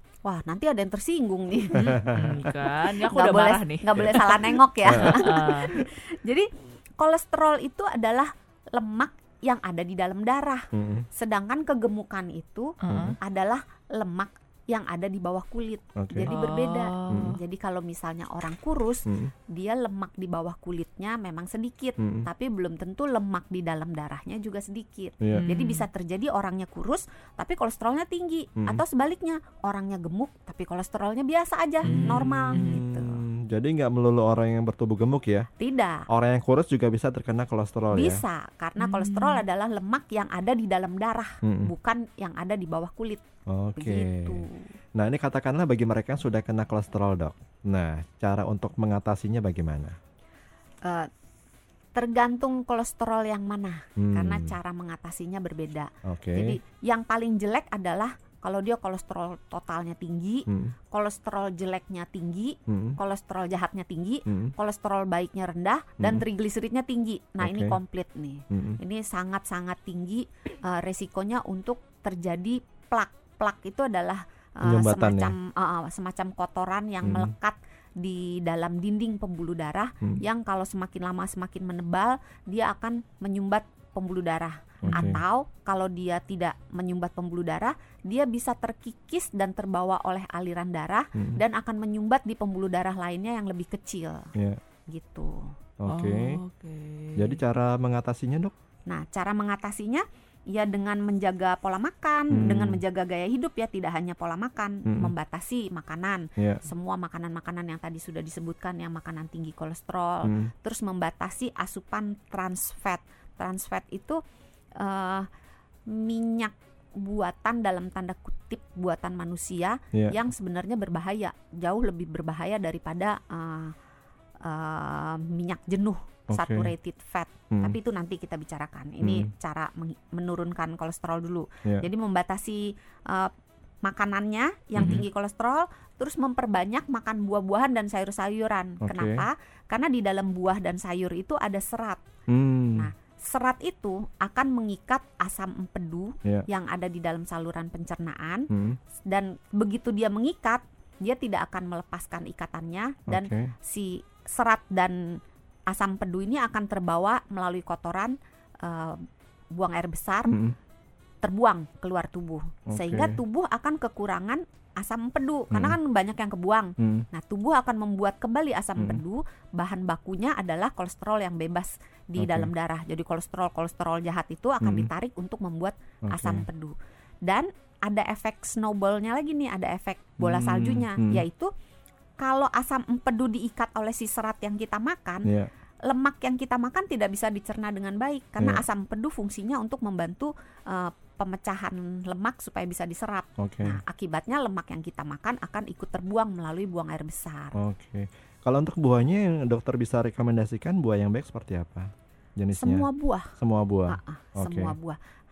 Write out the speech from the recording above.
Wah, nanti ada yang tersinggung nih. Hmm, kan, ya aku Nggak udah boleh, marah nih. nggak boleh salah nengok ya. Jadi kolesterol itu adalah lemak yang ada di dalam darah, Hmm, sedangkan kegemukan itu ah. adalah lemak yang ada di bawah kulit. Oke. Jadi berbeda. Oh. Jadi kalau misalnya orang kurus, Hmm, dia lemak di bawah kulitnya memang sedikit, hmm, tapi belum tentu lemak di dalam darahnya juga sedikit. Jadi Hmm. bisa terjadi orangnya kurus tapi kolesterolnya tinggi Hmm. atau sebaliknya orangnya gemuk tapi kolesterolnya biasa aja, Hmm. normal gitu. Jadi nggak melulu orang yang bertubuh gemuk ya? Tidak. Orang yang kurus juga bisa terkena kolesterol ya? Bisa karena Hmm. kolesterol adalah lemak yang ada di dalam darah, Hmm, bukan yang ada di bawah kulit. Oke. Begitu. Nah ini katakanlah bagi mereka yang sudah kena kolesterol dok. Nah cara untuk mengatasinya bagaimana? Eh, tergantung kolesterol yang mana Hmm, karena cara mengatasinya berbeda. Oke. Jadi yang paling jelek adalah kalau dia kolesterol totalnya tinggi, Hmm, kolesterol jeleknya tinggi, hmm, kolesterol jahatnya tinggi, hmm, kolesterol baiknya rendah, dan Hmm. trigliseridnya tinggi. Nah ini Oke. komplit nih. hmm, Ini sangat-sangat tinggi eh, resikonya untuk terjadi plak. Plak itu adalah eh, Penyumbatan ya? semacam eh, semacam kotoran yang Hmm. melekat di dalam dinding pembuluh darah Hmm. yang kalau semakin lama semakin menebal dia akan menyumbat pembuluh darah Oke. atau kalau dia tidak menyumbat pembuluh darah dia bisa terkikis dan terbawa oleh aliran darah hmm, dan akan menyumbat di pembuluh darah lainnya yang lebih kecil ya, gitu. Oke. Oh, Oke. Jadi cara mengatasinya dok? Nah, cara mengatasinya ya dengan menjaga pola makan, Hmm. dengan menjaga gaya hidup ya tidak hanya pola makan, Hmm. membatasi makanan. Ya. Semua makanan-makanan yang tadi sudah disebutkan yang makanan tinggi kolesterol, Hmm, terus membatasi asupan trans fat. Trans fat itu eh, minyak buatan dalam tanda kutip buatan manusia Iya. yang sebenarnya berbahaya, jauh lebih berbahaya daripada eh, eh, minyak jenuh Oke. saturated fat. Hmm. Tapi itu nanti kita bicarakan. Ini Hmm. cara menurunkan kolesterol dulu. Iya. Jadi membatasi eh, makanannya yang Mhm. tinggi kolesterol, terus memperbanyak makan buah-buahan dan sayur-sayuran. Oke. Kenapa? Karena di dalam buah dan sayur itu ada serat. Hmm. Nah, serat itu akan mengikat asam empedu Iya. yang ada di dalam saluran pencernaan Hmm. dan begitu dia mengikat, dia tidak akan melepaskan ikatannya dan Oke. si serat dan asam empedu ini akan terbawa melalui kotoran eh, buang air besar Hmm. terbuang keluar tubuh Oke. sehingga tubuh akan kekurangan asam empedu karena Hmm. kan banyak yang kebuang. Hmm. Nah, tubuh akan membuat kembali asam Hmm. empedu, bahan bakunya adalah kolesterol yang bebas di Oke. dalam darah. Jadi kolesterol-kolesterol jahat itu akan Hmm. ditarik untuk membuat Oke. asam empedu. Dan ada efek snowballnya lagi nih, ada efek bola Hmm, saljunya, hmm. yaitu kalau asam empedu diikat oleh si serat yang kita makan, Iya. lemak yang kita makan tidak bisa dicerna dengan baik karena Iya. asam empedu fungsinya untuk membantu eh, pemecahan lemak supaya bisa diserap. Oke. Nah, akibatnya lemak yang kita makan akan ikut terbuang melalui buang air besar. Oke. Kalau untuk buahnya yang dokter bisa rekomendasikan buah yang baik seperti apa? Jenisnya? Semua buah, Semua buah. ah, ah, Oke. semua buah.